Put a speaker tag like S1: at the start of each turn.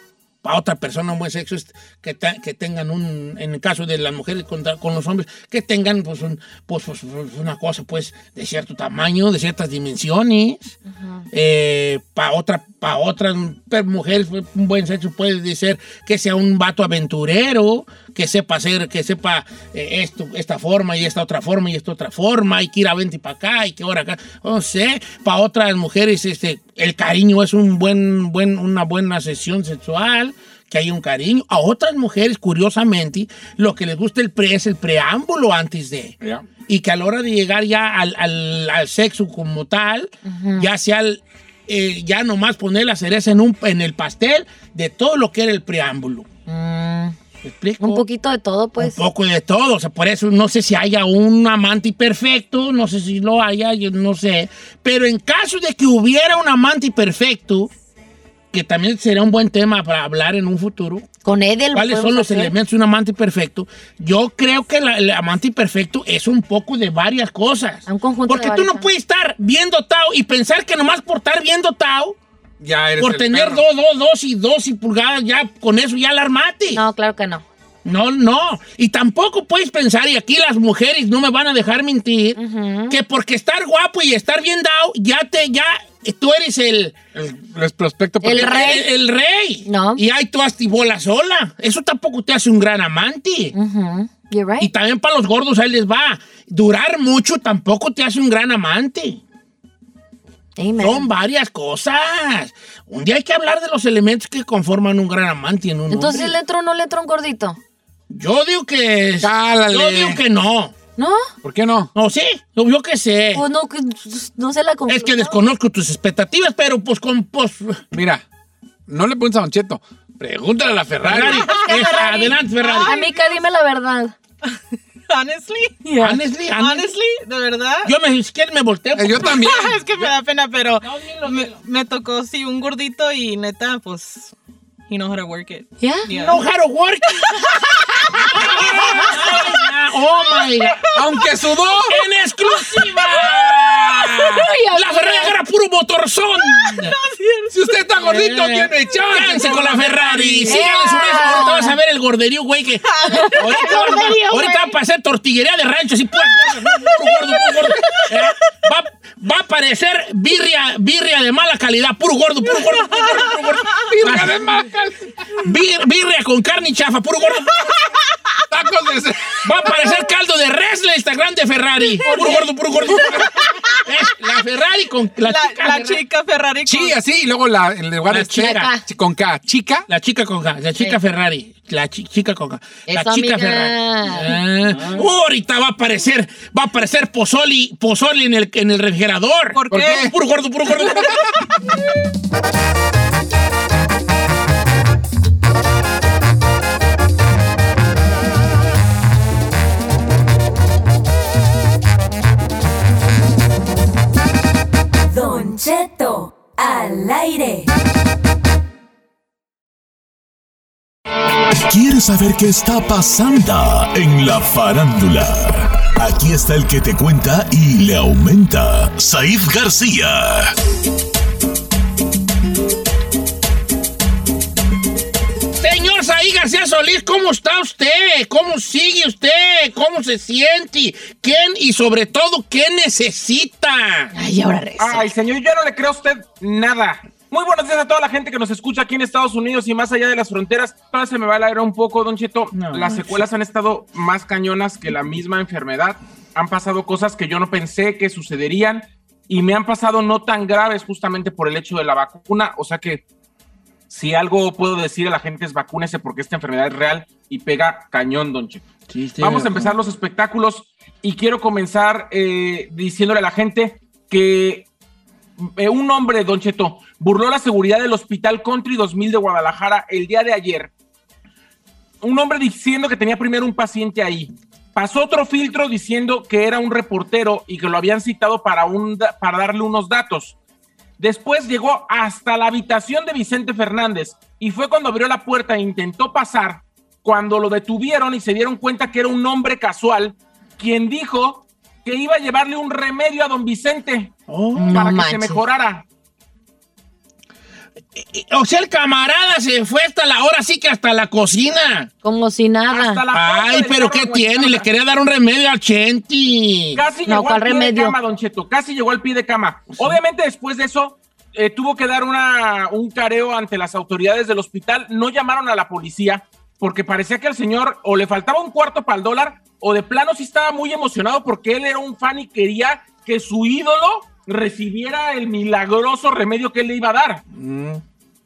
S1: Para otra persona un buen sexo es que, te- que tengan un, en el caso de las mujeres con, con los hombres, que tengan pues, un- pues, pues, pues, una cosa pues de cierto tamaño, de ciertas dimensiones. para Eh, otra, para otras pe- mujeres pues, un buen sexo puede ser que sea un vato aventurero, que sepa hacer, que sepa eh, esto, esta forma y esta otra forma y esta otra forma, y que ir a 20 para acá y que ahora acá. No sé, para otras mujeres este, el cariño es un buen, buen, una buena sesión sexual que hay un cariño. A otras mujeres, curiosamente, lo que les gusta el pre es el preámbulo antes de.
S2: Ya.
S1: Y que a la hora de llegar ya al, al- al sexo como tal, ya sea el, eh, ya nomás poner la cereza en, un, en el pastel de todo lo que era el preámbulo.
S3: Mm,
S1: ¿Me explico?
S3: un poquito de todo, pues.
S1: Un poco de todo. O sea, por eso no sé si haya un amante perfecto, no sé si lo haya, yo no sé. Pero en caso de que hubiera un amante perfecto, que también sería un buen tema para hablar en un futuro,
S3: Con E Edel.
S1: ¿Cuáles son
S3: podemos
S1: los
S3: hacer.
S1: elementos de un amante perfecto? Yo creo que la- el amante perfecto es un poco de varias cosas.
S3: Un conjunto
S1: Porque
S3: de
S1: tú
S3: varias
S1: no
S3: cosas.
S1: puedes estar bien dotado y pensar que nomás por estar bien dotado,
S2: Ya eres
S1: por
S2: el
S1: tener
S2: perro.
S1: dos, dos, dos y dos y pulgadas, ya con eso ya la armaste.
S3: No, claro que no.
S1: No, no. Y tampoco puedes pensar, y aquí las mujeres no me van a dejar mentir, que porque estar guapo y estar bien dado, ya te, ya, tú eres el,
S2: El, el prospecto
S3: El
S2: perfecto.
S3: rey.
S1: el, el rey.
S3: No.
S1: Y ahí tú astibola sola. Eso tampoco te hace un gran amante.
S3: Ujú, You're
S1: Y
S3: right.
S1: también para los gordos, ahí les va. Durar mucho tampoco te hace un gran amante.
S3: Amen.
S1: Son varias cosas. Un día hay que hablar de los elementos que conforman un gran amante en un
S3: Entonces
S1: hombre.
S3: le entró o no le entró un gordito.
S1: Yo digo que...
S2: Cálale.
S1: Yo digo que no.
S3: ¿No?
S2: ¿Por qué no?
S1: No, sí. Yo, yo que sé.
S3: Pues no, que- no se la concluyó.
S1: Eh. es que desconozco tus expectativas, pero pues con... Pues,
S2: Mira, no le pones a Don Cheto. Pregúntale a la Ferrari.
S1: Ferrari. Es- adelante, Ferrari.
S3: Amiga, dime la verdad.
S4: Honestly.
S1: Honestly, honestly,
S4: Honestly, de verdad.
S1: Yo me, si quieres me volteo.
S2: Eh, Yo también.
S4: es que me da pena, pero me, me tocó, sí, un gordito y neta, pues, he knows how to work it.
S3: ¿Ya?
S4: Yeah.
S1: No, how to work. Oh my God.
S2: Aunque sudó.
S1: ¡En exclusiva!
S3: Ay,
S1: ¡La
S3: amiga.
S1: Ferrari era puro motorzón!
S2: Si usted está gordito,
S1: Eh,
S2: tiene chance.
S1: Quédense con la Ferrari. Síganle su
S3: Ea.
S1: rezo. Ahorita vas a ver el gorderío, güey, que ahorita, van a-
S4: Gorderío,
S1: ahorita
S4: güey.
S1: va a pasar tortillería de rancho. Sí, pues, puro gordo, puro gordo. Eh, va, va a parecer birria, birria de mala calidad. Puro gordo, puro gordo, puro gordo, puro gordo.
S2: Birria de macas.
S1: Bir- birria con carne y chafa, puro gordo. Eh.
S2: Tacos de... ce-
S1: Va a parecer caldo de res la esta grande Ferrari. Puro gordo, puro gordo. Es la Ferrari con la,
S4: La,
S1: chica.
S4: la
S1: Ferrari.
S4: chica Ferrari. con-
S2: Sí, así. Y luego la, el lugar
S1: La
S2: es C,
S1: chica.
S2: chi- con K. Chica.
S1: La chica con K, la chica Ferrari, la chi- chica con K, la
S3: Eso,
S1: chica
S3: amiga.
S1: Ferrari. Ah. Uh, ahorita va a aparecer, va a aparecer pozoli, pozoli en el, en el refrigerador.
S4: ¿Por
S2: ¿Por
S4: qué?
S2: qué?
S1: Puro gordo, puro gordo.
S5: Don Cheto, al aire.
S6: ¿Quieres saber qué está pasando en la farándula? Aquí está el que te cuenta y le aumenta, Said García.
S1: Señor Saí García Solís, ¿cómo está usted? ¿Cómo sigue usted? ¿Cómo se siente? ¿Quién y sobre todo qué necesita?
S3: Ay, ahora rezo.
S7: Ay, Ah, señor, yo no le creo a usted nada. Muy buenos días a toda la gente que nos escucha aquí en Estados Unidos y más allá de las fronteras. Todavía se me va el aire un poco, Don Cheto.
S1: No,
S7: las
S1: no,
S7: secuelas han estado más cañonas que la misma enfermedad. Han pasado cosas que yo no pensé que sucederían y me han pasado no tan graves justamente por el hecho de la vacuna. O sea que si algo puedo decir a la gente es vacúnese porque esta enfermedad es real y pega cañón, Don Cheto. Vamos a empezar los espectáculos y quiero comenzar eh, diciéndole a la gente que eh, un hombre, Don Cheto, burló la seguridad del Hospital Country 2000 de Guadalajara el día de ayer. Un hombre diciendo que tenía primero un paciente ahí. Pasó otro filtro diciendo que era un reportero y que lo habían citado para, un, da- para darle unos datos. Después llegó hasta la habitación de Vicente Fernández y fue cuando abrió la puerta e intentó pasar, cuando lo detuvieron y se dieron cuenta que era un hombre casual, quien dijo que iba a llevarle un remedio a don Vicente
S1: Oh.
S7: para que
S3: manches.
S7: se mejorara.
S1: O sea, el camarada se fue hasta la hora, sí que hasta la cocina.
S3: Como si
S7: Hasta
S3: nada.
S7: la puerta
S1: Ay,
S7: del
S1: pero
S7: carro
S1: ¿qué
S7: lo
S1: tiene? Le
S7: encuentran.
S1: quería dar un remedio al Chenti.
S7: Casi
S3: No,
S7: llegó
S3: ¿cuál
S7: al pie
S3: remedio?
S7: de cama, Don Cheto. Casi llegó al pie de cama. Obviamente, después de eso, eh, tuvo que dar una, un careo ante las autoridades del hospital. No llamaron a la policía porque parecía que al señor o le faltaba un cuarto para el dólar o de plano sí estaba muy emocionado porque él era un fan y quería que su ídolo recibiera el milagroso remedio que él le iba a dar.